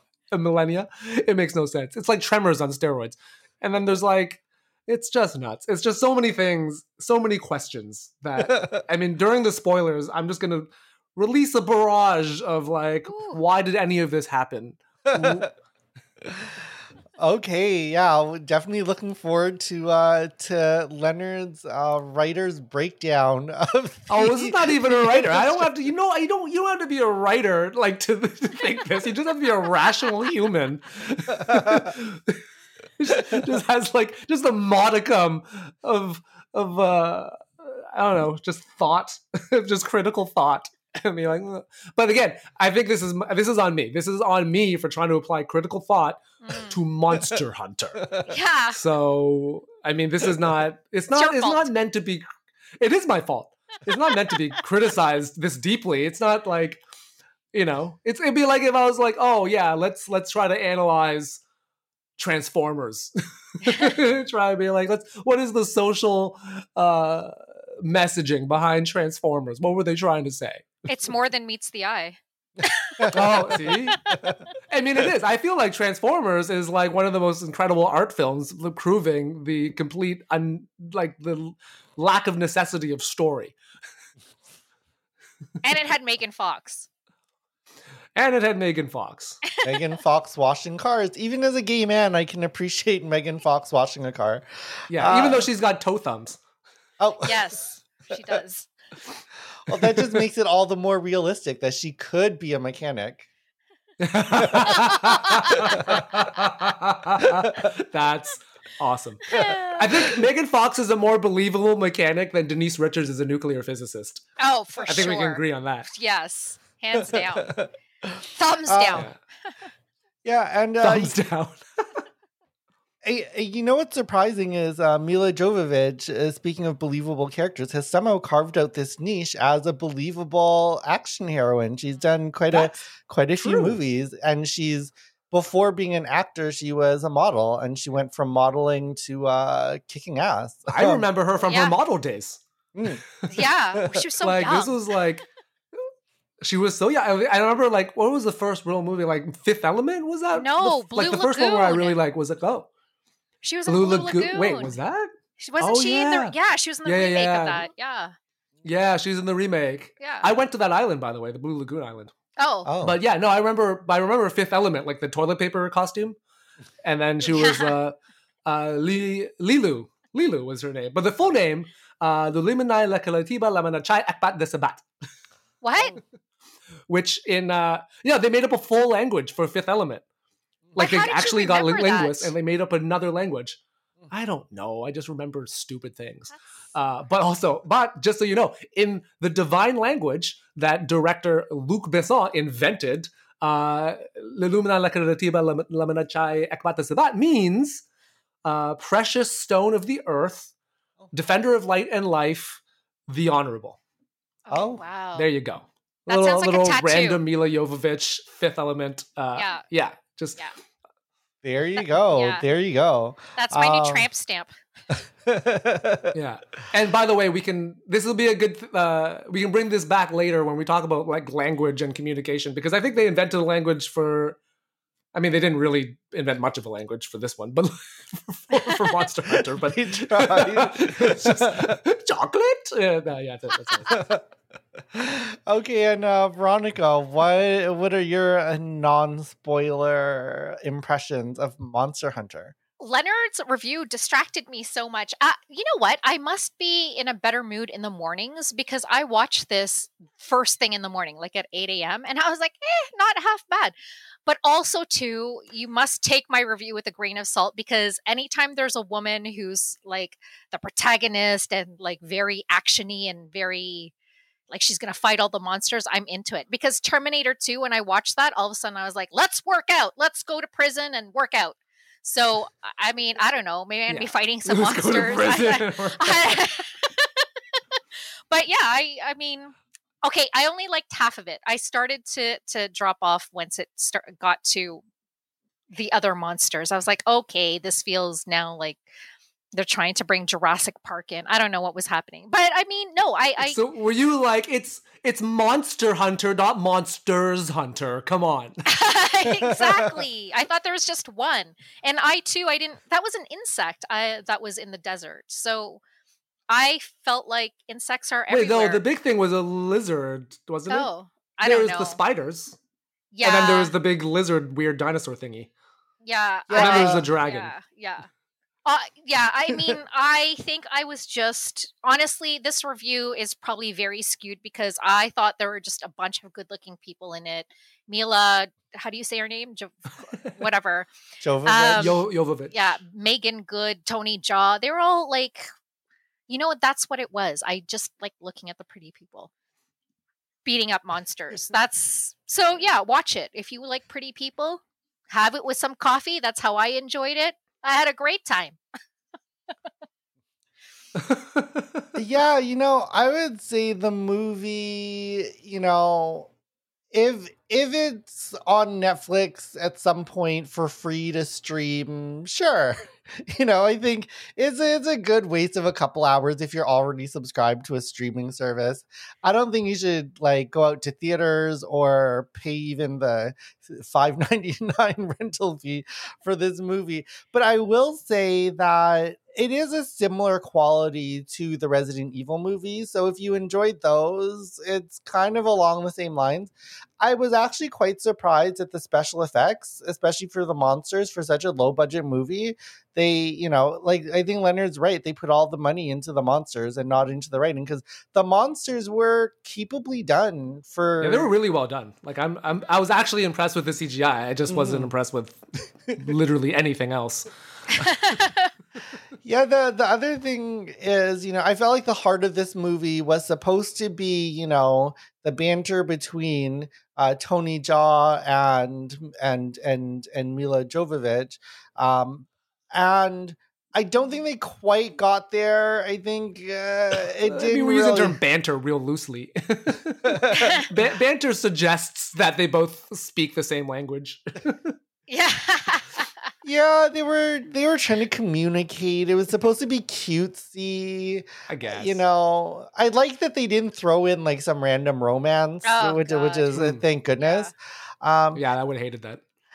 a millennia. It makes no sense. It's like Tremors on steroids. And then there's like, it's just nuts. It's just so many things, so many questions that I mean, during the spoilers, I'm just gonna release a barrage of like, Ooh. why did any of this happen? okay, yeah, we're definitely looking forward to uh to Leonard's uh writer's breakdown of Oh, this is not even a writer. I don't have to. You know, you don't. You don't have to be a writer like to, to think this. You just have to be a rational human. just, has like just a modicum of of uh I don't know, just thought, just critical thought. And be like, but again, I think this is this is on me. This is on me for trying to apply critical thought Mm. to Monster Hunter. Yeah. So I mean, this is not. It's not. your It's not meant to be. It is my fault. It's not meant to be criticized this deeply. It's not like, you know, it's it'd be like if I was like, oh yeah, let's let's try to analyze Transformers. try to be like, let's. What is the social uh messaging behind Transformers? What were they trying to say? It's more than meets the eye. Oh, see? I mean, it is. I feel like Transformers is like one of the most incredible art films, proving the complete, un, like the lack of necessity of story. And it had Megan Fox. And it had Megan Fox. Megan Fox washing cars. Even as a gay man, I can appreciate Megan Fox washing a car. Yeah, Uh, even though she's got toe thumbs. Oh, Yes, she does. well, that just makes it all the more realistic that she could be a mechanic. That's awesome. I think Megan Fox is a more believable mechanic than Denise Richards is a nuclear physicist. Oh, for sure. I sure. think we can agree on that. Yes, hands down. Thumbs Uh, down. Yeah. Yeah, and uh, Thumbs down. You know what's surprising is uh, Milla Jovovich, uh, speaking of believable characters, has somehow carved out this niche as a believable action heroine. She's done quite a quite a few movies, and she's before being an actor, she was a model, and she went from modeling to uh, kicking ass. I remember her from Yeah. her model days. Mm. Yeah, she was so like young. this was like she was so young. I, I remember like what was the first real movie? Like Fifth Element was that? No, the, like Blue the first one where I really like was like oh she was in Blue, Blue Lagoon. Lagoon. Wait, was that? She wasn't Oh, she in yeah. the Yeah, she was in the Yeah, yeah, remake yeah. of that. Yeah. Yeah, she's in the remake. Yeah. I went to that island by the way, the Blue Lagoon Island. oh. Oh, But yeah, no, I remember. I remember Fifth Element, like the toilet paper costume, and then she was uh, uh, Li, Leeloo. Leeloo was her name, but the full name, uh, Lulimanai Lekalatiba Lamanachai Akbat Desabat, What? Which in uh, yeah, they made up a full language for Fifth Element. Like But how they actually got lin- remember that? linguists and they made up another language. I don't know. I just remember stupid things. Uh, but also, but just so you know, in the divine language that director Luc Besson invented, uh, "Lelumina lakaratiba lam- lamanachai ekbata sabat" means uh, precious stone of the earth, defender of light and life, the honorable. Oh, wow. There you go. That little sounds like a tattoo. random Milla Jovovich Fifth Element. Uh, Yeah. yeah, just Yeah. there you go. Yeah. There you go. That's my Um, new tramp stamp. yeah and by the way we can this will be a good uh we can bring this back later when we talk about like language and communication because i think they invented a language for i mean they didn't really invent much of a language for this one but for, for monster hunter but They tried. it's just chocolate yeah, no, yeah that's, that's it. Okay, and uh, Veronica, what what are your uh, non-spoiler impressions of Monster Hunter? Leonard's review distracted me so much. Uh, you know what? I must be in a better mood in the mornings because I watched this first thing in the morning, like at 8 a.m. And I was like, eh, not half bad. But also, too, you must take my review with a grain of salt because anytime there's a woman who's like the protagonist and like very actiony and very like she's gonna fight all the monsters, I'm into it. Because Terminator 2, when I watched that, all of a sudden I was like, let's work out, let's go to prison and work out. So I- mean, I don't know, maybe I'm gonna be fighting some Let's to monsters. I-. I- but yeah, I I mean, okay, I only liked half of it. I started to to drop off once it start, got to the other monsters. I was like, okay, this feels now like they're trying to bring Jurassic Park in. I don't know what was happening, but I mean, no, I. I so were you like it's it's Monster Hunter, not Monsters Hunter? Come on. exactly. I thought there was just one, and I too. I didn't. That was an insect. I that was in the desert. So I felt like insects are everywhere. Wait, no, the big thing was a lizard, wasn't it? Oh, I there don't know. There was the spiders, yeah, and then there was the big lizard, weird dinosaur thingy, yeah, and then Yeah. there's I- the dragon. Yeah, yeah. Uh, yeah, I mean, I think I was just honestly, this review is probably very skewed because I thought there were just a bunch of good-looking people in it. Milla, how do you say her name? Jo- whatever. Jovovich. Um, Yo- Jovovich. Yeah, Meagan Good, Tony Jaa. They were all like, you know what? That's what it was. I just like looking at the pretty people beating up monsters. That's so. Yeah, watch it if you like pretty people. Have it with some coffee. That's how I enjoyed it. I had a great time. yeah, you know, I would say the movie, you know, if if it's on Netflix at some point for free to stream, sure. You know, I think it's it's a good waste of a couple hours if you're already subscribed to a streaming service. I don't think you should like go out to theaters or pay even the 5.99 rental fee for this movie. But I will say that it is a similar quality to the Resident Evil movies. So if you enjoyed those, it's kind of along the same lines. I was actually quite surprised at the special effects, especially for the monsters for such a low budget movie. They, you know, like I think Leonard's right. They put all the money into the monsters and not into the writing because the monsters were capably done for. Yeah, they were really well done. Like I'm, I'm, I was actually impressed with the CGI. I just wasn't Mhm. impressed with literally anything else. Yeah, the the other thing is, you know, I felt like the heart of this movie was supposed to be, you know, the banter between uh, Tony Jaa and and and and Milla Jovovich, um, and I don't think they quite got there. I think uh, it I didn't mean, we use the term banter real loosely. Ba- banter suggests that they both speak the same language. yeah. Yeah, they were they were trying to communicate. It was supposed to be cutesy. I guess. You know, I like that they didn't throw in like some random romance, Oh, which which is Hmm. thank goodness. Um, Yeah, I would have hated that.